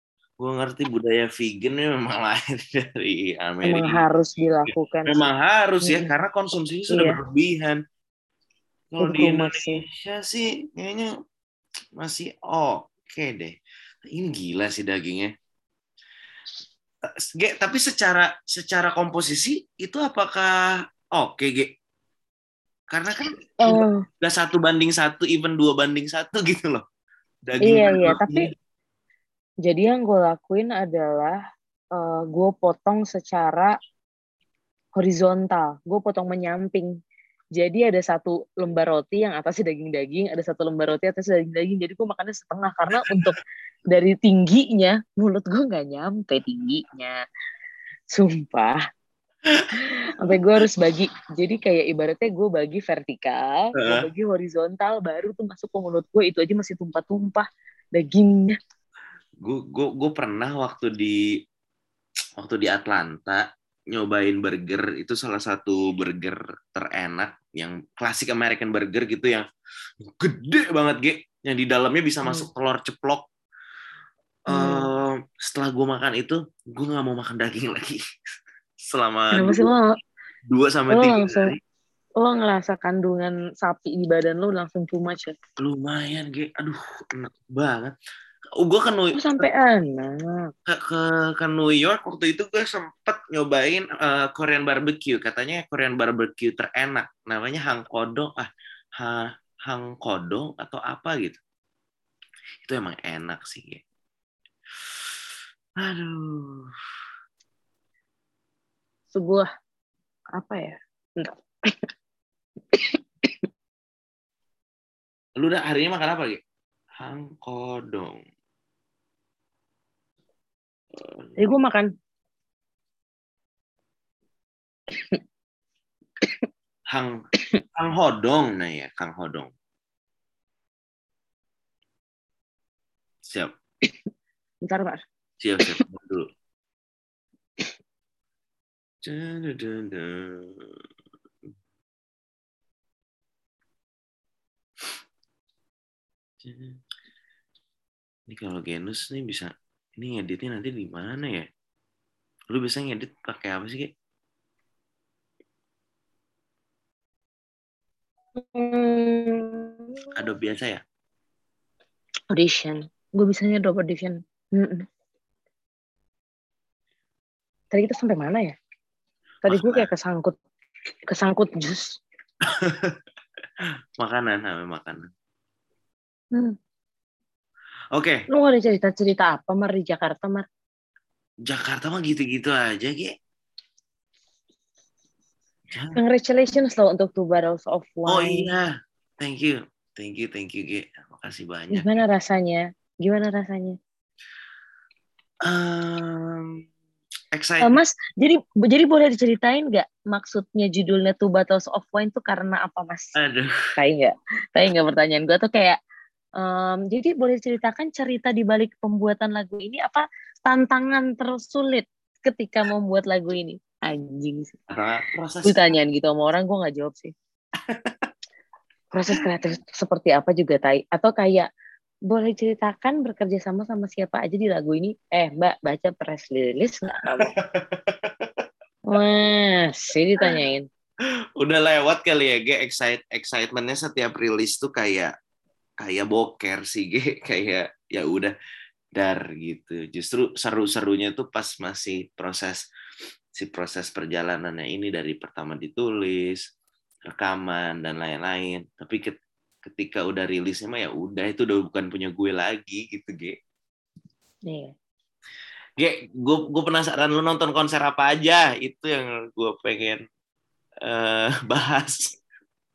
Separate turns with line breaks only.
Gue ngerti budaya vegan ini memang lahir dari Amerika.
Memang harus dilakukan.
Memang sih. harus ya hmm. karena konsumsinya sudah iya. berlebihan. Kalau di Indonesia sih kayaknya masih oke okay deh. Ini gila sih dagingnya. G, tapi secara secara komposisi itu apakah oke okay, G? Karena kan udah satu banding satu, even dua banding satu gitu loh.
Daging iya, iya. Tapi jadi yang gue lakuin adalah uh, gue potong secara horizontal. Gue potong menyamping. Jadi ada satu lembar roti yang atasnya daging-daging, ada satu lembar roti atasnya daging-daging. Jadi gue makannya setengah karena untuk dari tingginya mulut gue nggak nyampe tingginya. Sumpah. Sampai gue harus bagi. Jadi kayak ibaratnya gue bagi vertikal, gue bagi horizontal, baru tuh masuk ke mulut gue itu aja masih tumpah-tumpah dagingnya.
Gue gue gue pernah waktu di waktu di Atlanta nyobain burger itu salah satu burger terenak yang klasik American burger gitu yang gede banget ge yang di dalamnya bisa hmm. masuk telur ceplok hmm. uh, setelah gue makan itu gue nggak mau makan daging lagi selama
Kenapa dua, lo,
dua sampai tiga
langsung, hari lo ngerasa kandungan sapi di badan lo langsung too much ya
lumayan ge aduh enak banget Oh, gue ke New
York. sampai anak.
Ke, ke, ke New York waktu itu gue sempet nyobain uh, Korean barbecue. Katanya Korean barbecue terenak. Namanya Hang Kodong. Ah, ha, Hang Kodong atau apa gitu. Itu emang enak sih. Ya. Aduh.
Sebuah apa ya? Enggak.
Lu udah hari ini makan apa gitu? Hang Kodong.
Jadi gue makan.
Hang Hang Hodong nah ya, Kang Hodong. Siap.
Bentar, Pak.
Siap, siap. Dulu. Ini kalau genus nih bisa ini ngeditnya nanti di mana ya? Lu bisa ngedit pakai apa sih, Ki? Hmm. Adobe biasa ya?
Audition. Gue bisanya Adobe Audition. Mm -mm. Tadi kita sampai mana ya? Tadi gue kayak kesangkut kesangkut jus.
makanan, apa makanan. Hmm. Oke. Okay.
Lu gak ada cerita-cerita apa, Mar, di Jakarta, Mar?
Jakarta mah gitu-gitu aja, Ge.
Congratulations loh untuk two bottles of wine.
Oh iya, thank you, thank you, thank you, Ge. Makasih banyak.
Gimana rasanya? Gimana rasanya?
Um, excited.
Uh, Mas, jadi jadi boleh diceritain nggak maksudnya judulnya Two Bottles of Wine tuh karena apa, Mas?
Aduh.
Kayak nggak? Kayak nggak pertanyaan gue tuh kayak Um, jadi boleh ceritakan cerita di balik pembuatan lagu ini apa tantangan tersulit ketika membuat lagu ini? Anjing sih. Proses... Gue tanyain gitu sama orang, gue nggak jawab sih. Proses kreatif seperti apa juga tai atau kayak boleh ceritakan bekerja sama sama siapa aja di lagu ini? Eh, Mbak, baca press release nggak kamu? sih ditanyain.
Udah lewat kali ya, Ge. Excite, excitementnya setiap rilis tuh kayak kayak boker sih G kayak ya udah dar gitu justru seru-serunya tuh pas masih proses si proses perjalanannya ini dari pertama ditulis rekaman dan lain-lain tapi ketika udah rilisnya mah ya udah itu udah bukan punya gue lagi gitu G
Iya.
G, gue gue penasaran lu nonton konser apa aja? Itu yang gue pengen uh, bahas.